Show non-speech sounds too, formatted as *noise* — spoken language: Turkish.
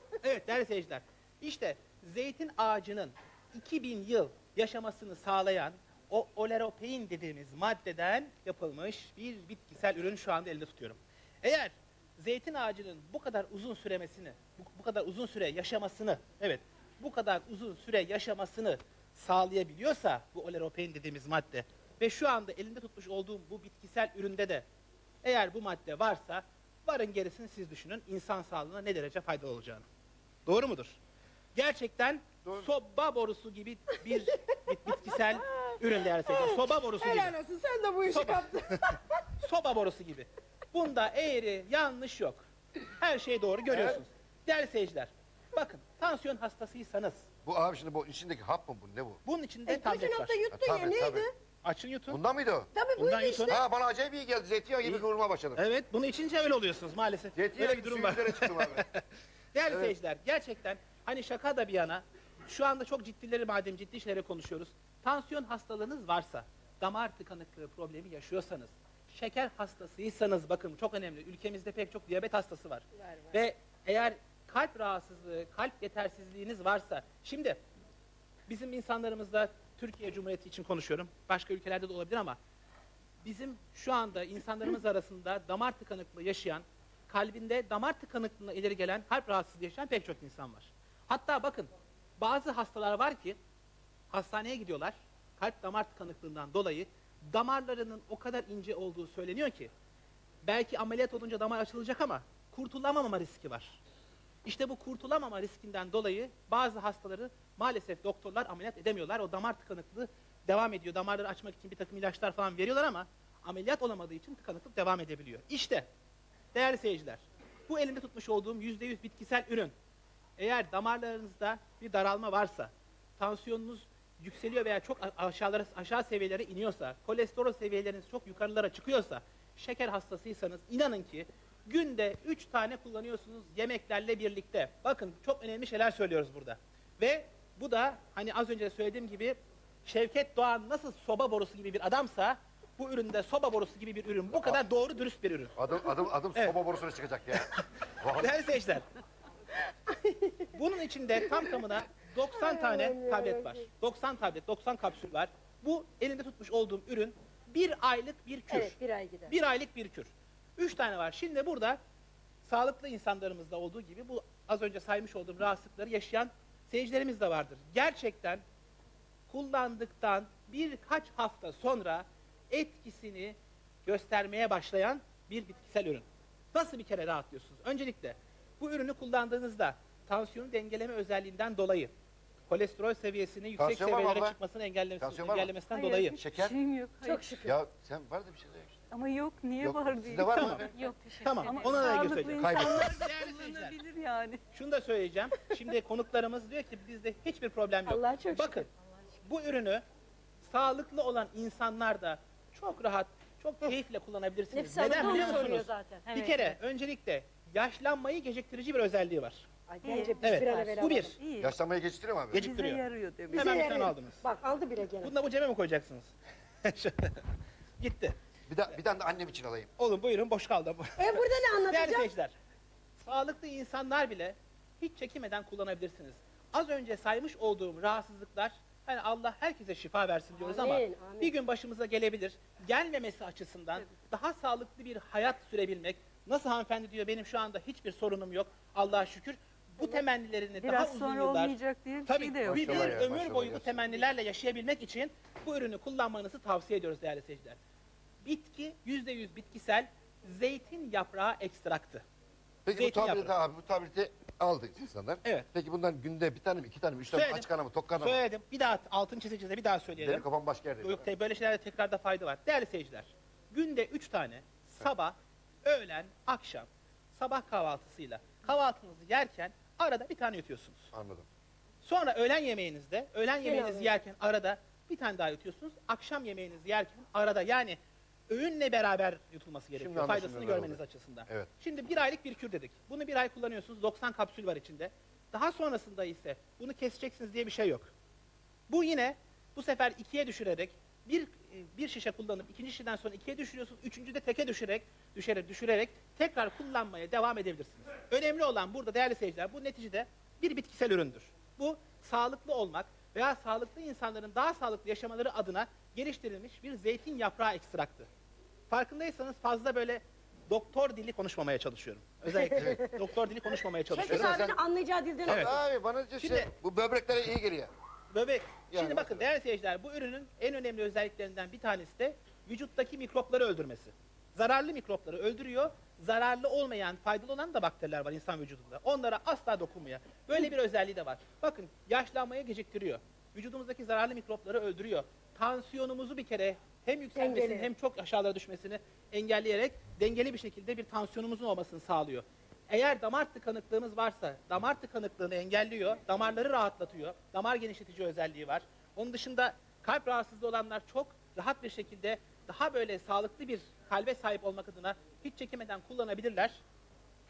Evet değerli seyirciler. İşte zeytin ağacının 2000 yıl yaşamasını sağlayan o oleropein dediğimiz maddeden yapılmış bir bitkisel ürün şu anda elde tutuyorum. Eğer zeytin ağacının bu kadar uzun süremesini, bu, bu kadar uzun süre yaşamasını, evet bu kadar uzun süre yaşamasını sağlayabiliyorsa bu oleropein dediğimiz madde ve şu anda elinde tutmuş olduğum bu bitkisel üründe de eğer bu madde varsa varın gerisini siz düşünün insan sağlığına ne derece faydalı olacağını. Doğru mudur? Gerçekten Doğru. soba borusu gibi bir bit- bitkisel ürün değerli seyirciler. Soba borusu gibi. Helal olsun sen de bu işi Soba. kaptın. *laughs* Soba borusu gibi. Bunda eğri, yanlış yok. Her şey doğru görüyorsunuz. Değerli seyirciler, bakın tansiyon hastasıysanız Bu abi şimdi bu içindeki hap mı bu ne bu? bunun içinde E, geçen tablet var. hafta yuttun Ha, ya tabii, neydi? tabii. Açın yutun. Bundan mıydı o? Tabii Bundan buydu işte. Ha bana acayip iyi geldi. Zeytinyağı gibi İyi. kıvırmaya başladım. Evet, bunu içince öyle oluyorsunuz maalesef. Zeytinyağı Böyle bir gibi durum suyun var. üzerine çıktım abi. *laughs* Değerli Evet. seyirciler, gerçekten hani şaka da bir yana, şu anda çok ciddileri madem ciddi şeyleri konuşuyoruz. Tansiyon hastalığınız varsa, damar tıkanıklığı problemi yaşıyorsanız, şeker hastasıysanız bakın çok önemli. Ülkemizde pek çok diyabet hastası var. Var, var. Ve eğer kalp rahatsızlığı, kalp yetersizliğiniz varsa, şimdi bizim insanlarımızda Türkiye Cumhuriyeti için konuşuyorum. Başka ülkelerde de olabilir ama bizim şu anda insanlarımız arasında damar tıkanıklığı yaşayan, kalbinde damar tıkanıklığına ileri gelen kalp rahatsızlığı yaşayan pek çok insan var. Hatta bakın bazı hastalar var ki hastaneye gidiyorlar kalp damar tıkanıklığından dolayı damarlarının o kadar ince olduğu söyleniyor ki belki ameliyat olunca damar açılacak ama kurtulamama riski var. İşte bu kurtulamama riskinden dolayı bazı hastaları maalesef doktorlar ameliyat edemiyorlar. O damar tıkanıklığı devam ediyor. Damarları açmak için bir takım ilaçlar falan veriyorlar ama ameliyat olamadığı için tıkanıklık devam edebiliyor. İşte değerli seyirciler bu elimde tutmuş olduğum %100 bitkisel ürün eğer damarlarınızda bir daralma varsa, tansiyonunuz yükseliyor veya çok aşağılara, aşağı seviyelere iniyorsa, kolesterol seviyeleriniz çok yukarılara çıkıyorsa, şeker hastasıysanız inanın ki günde 3 tane kullanıyorsunuz yemeklerle birlikte. Bakın çok önemli şeyler söylüyoruz burada. Ve bu da hani az önce söylediğim gibi Şevket Doğan nasıl soba borusu gibi bir adamsa bu üründe soba borusu gibi bir ürün. Bu kadar doğru dürüst bir ürün. Adım adım adım Evet. soba borusuna çıkacak ya. *laughs* Vallahi. Değerli seyirciler. Bunun içinde tam tamına 90 tane tablet var. 90 tablet, 90 kapsül var. Bu elimde tutmuş olduğum ürün bir aylık bir kür. Evet bir ay gider. Bir aylık bir kür. Üç tane var. Şimdi burada sağlıklı insanlarımızda olduğu gibi bu az önce saymış olduğum rahatsızlıkları yaşayan seyircilerimiz de vardır. Gerçekten kullandıktan birkaç hafta sonra etkisini göstermeye başlayan bir bitkisel ürün. Nasıl bir kere rahatlıyorsunuz? Öncelikle bu ürünü kullandığınızda tansiyonu dengeleme özelliğinden dolayı kolesterol seviyesini yüksek Tansiyon var mı seviyelere abla? çıkmasını engellemesi, Tansiyon var mı? engellemesinden Hayır, dolayı. hiç Şeker? şeyim yok. Hayır. Çok şükür. Ya sen var da bir şey söylemiştin. Ama yok niye Yok, var sizde diye. var mı? Tamam. Yok teşekkür Tamam, ederim. ona da Sağlıklı göstereceğim. insanlar Değerli seyirciler. kullanabilir yani. Şunu da söyleyeceğim. Şimdi konuklarımız diyor ki bizde hiçbir problem yok. Allah'a çok Bakın şükür. bu ürünü sağlıklı olan insanlar da çok rahat, çok keyifle kullanabilirsiniz. Nefis Hanım Neden da onu biliyor soruyor musunuz? zaten. Bir kere evet. öncelikle yaşlanmayı geciktirici bir özelliği var. Ay, bence biz Evet, bir bu bir. İyi. Yaşlanmayı geçtiriyor mu abi? Gece- Bize Geciktiriyor. yarıyor demek. Hemen bir yarıyor. tane aldınız. Bak aldı bile gene. Bunu da bu cebe mi koyacaksınız? *laughs* Şöyle. Gitti. Bir, da, bir tane de annem için alayım. Oğlum buyurun boş kaldı. E burada ne *laughs* Değerli anlatacağız? seyirciler, sağlıklı insanlar bile hiç çekinmeden kullanabilirsiniz. Az önce saymış olduğum rahatsızlıklar, hani Allah herkese şifa versin diyoruz ama Amin, amin. bir gün başımıza gelebilir. Gelmemesi açısından daha sağlıklı bir hayat sürebilmek. Nasıl hanımefendi diyor benim şu anda hiçbir sorunum yok Allah'a şükür. Bu temennilerini daha Biraz uzun sonra yıllar olmayacak diye bir Tabii şey de yok. bir, bir Maşallah ya, ömür maşallah boyu bu temennilerle yaşayabilmek için bu ürünü kullanmanızı tavsiye ediyoruz değerli seyirciler. Bitki %100 bitkisel zeytin yaprağı ekstraktı. Peki Zeytin bu tableti yaprağı. abi bu tableti aldık insanlar. Evet. Peki bundan günde bir tane mi iki tane mi üç tane mi Söyledim. aç karnı mı tok karnı mı? Söyledim. Bir daha altın çizeceğiz de bir daha söyleyelim. Benim kafam başka yerde. Yok tabii böyle şeylerde tekrarda fayda var. Değerli seyirciler, günde üç tane sabah, öğlen, akşam, sabah kahvaltısıyla kahvaltınızı yerken arada bir tane yutuyorsunuz. Anladım. Sonra öğlen yemeğinizde, öğlen yemeğinizi alın. yerken arada bir tane daha yutuyorsunuz. Akşam yemeğinizi yerken arada yani öğünle beraber yutulması gerekiyor anlaşılıyor faydasını ne görmeniz açısından. Evet. Şimdi bir aylık bir kür dedik. Bunu bir ay kullanıyorsunuz. 90 kapsül var içinde. Daha sonrasında ise bunu keseceksiniz diye bir şey yok. Bu yine bu sefer ikiye düşürerek bir e, bir şişe kullanıp ikinci şişeden sonra ikiye düşürüyorsunuz. Üçüncü de teke düşürerek düşerek düşürerek tekrar kullanmaya devam edebilirsiniz. Önemli olan burada değerli seyirciler bu neticede bir bitkisel üründür. Bu sağlıklı olmak veya sağlıklı insanların daha sağlıklı yaşamaları adına geliştirilmiş bir zeytin yaprağı ekstraktı. Farkındaysanız fazla böyle doktor dili konuşmamaya çalışıyorum. Özellikle *laughs* doktor dili konuşmamaya Şevket çalışıyorum. Abinin anlayacağı dilden Evet. evet. Abi bana işte Şimdi- bu böbreklere iyi geliyor. Böbrek. Yani Şimdi bakın mesela. değerli seyirciler bu ürünün en önemli özelliklerinden bir tanesi de vücuttaki mikropları öldürmesi. Zararlı mikropları öldürüyor. Zararlı olmayan, faydalı olan da bakteriler var insan vücudunda. Onlara asla dokunmuyor. Böyle bir özelliği de var. Bakın yaşlanmayı geciktiriyor. Vücudumuzdaki zararlı mikropları öldürüyor. Tansiyonumuzu bir kere hem yükselmesini Dengeli. hem çok aşağılara düşmesini engelleyerek dengeli bir şekilde bir tansiyonumuzun olmasını sağlıyor. Eğer damar tıkanıklığınız varsa damar tıkanıklığını engelliyor, damarları rahatlatıyor, damar genişletici özelliği var. Onun dışında kalp rahatsızlığı olanlar çok rahat bir şekilde daha böyle sağlıklı bir kalbe sahip olmak adına hiç çekinmeden kullanabilirler.